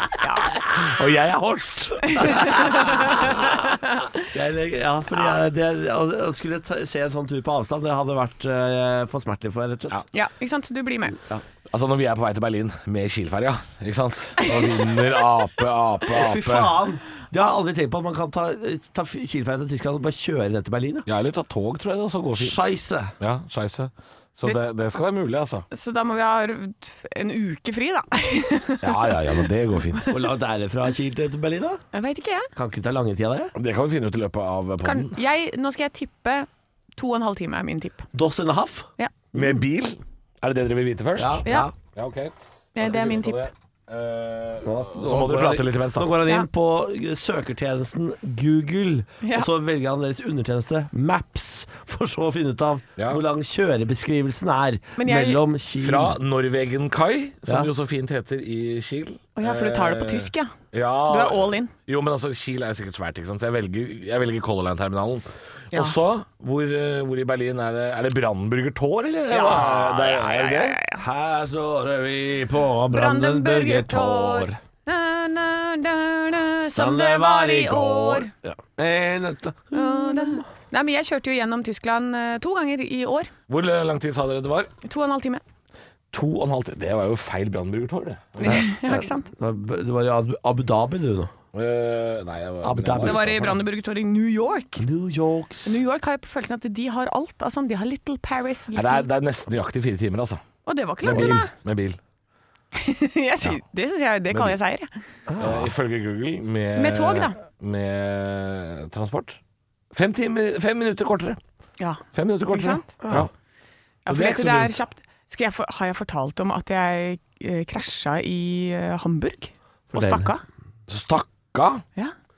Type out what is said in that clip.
Og jeg er Horst. Jeg, ja, fordi jeg, det, er- å- å skulle ta, se en sånn tur på avstand, det hadde vært eh, for smertelig for meg, rett og slett. Ja, ikke sant? Så du blir med. Altså når vi er på vei til Berlin med Kielferja, ikke sant. Og vinner ape, ape, ape. Fy faen! Det har jeg aldri tenkt på, at man kan ta, ta Kielferja til Tyskland og bare kjøre den til Berlin. Ja. Ja, eller ta tog, tror jeg, og så går fint. Scheisse! Ja, scheisse. Så det, det skal være mulig, altså. Så da må vi ha en uke fri, da. Ja, ja, ja, men det går fint. Hvor langt er det fra Kiel til til Berlin, da? Jeg veit ikke, jeg. Kan ikke ta lange tida, det. Det kan vi finne ut i løpet av Kan, podden. jeg. Nå skal jeg tippe to og en halv time, er min tipp. Dos and a half? Ja. Med bil? Er det det dere vil vite først? Ja. ja ok. Eh, Det er min tipp. Eh, Så må dere prate litt imens, Nå da. går han inn Ja. på eh, søkertjenesten Google, Ja. og så velger han deres undertjeneste Maps, for så å finne ut av Ja. hvor lang kjørebeskrivelsen er Men jeg- mellom Kiel Fra Norwegenkai, som Ja. jo så fint heter i Kiel. Å ja, for du tar det på Eh, tysk, ja. Ja. Du er all in. Jo, men altså, Kiel er sikkert svært, ikke sant? så jeg velger, jeg velger Color Line-terminalen. Ja. Og så, hvor, eh, hvor i Berlin er det Er det Brandenburger Tor, eller? Ja, Hva- det er, er det det? Her står vi på Brandenburger Tor. Na, na, na, na, som det var i år. Ja. Eh, En, et, Og da- Nei, men jeg kjørte jo gjennom Tyskland eh, to ganger i år. Hvor lang tid sa dere det var? To og en halv time. To og en halv time. Det var jo feil Brandenburger Tor, det. Ja, ikke sant? det var i Abu- Abu Dhabi, du, nå. Eh, nei, jeg var, Abu Dhabi. Det var i Brandenburger Tor i New York. New Yorks New York har jeg på følelsen at de har alt. Altså, de har Little Paris. Nei, det, er, Little... det er nesten nøyaktig fire timer, altså. Og det var Med ikke langt bil. unna. Med bil. Jeg sy- Det synes jeg, det kaller jeg seier. jeg. Eh, ifølge Google med, Med tog, da. Med transport. Fem, timer, fem minutter kortere. Ja. Fem minutter Ikke kortere. sant? Ja. Ja, Og for det er det, ikke så det er dumt. kjapt. Skal jeg for, har jeg fortalt om at jeg eh, krasja i eh, Hamburg? Og Fortell. stakk av? Så stakka? Ja.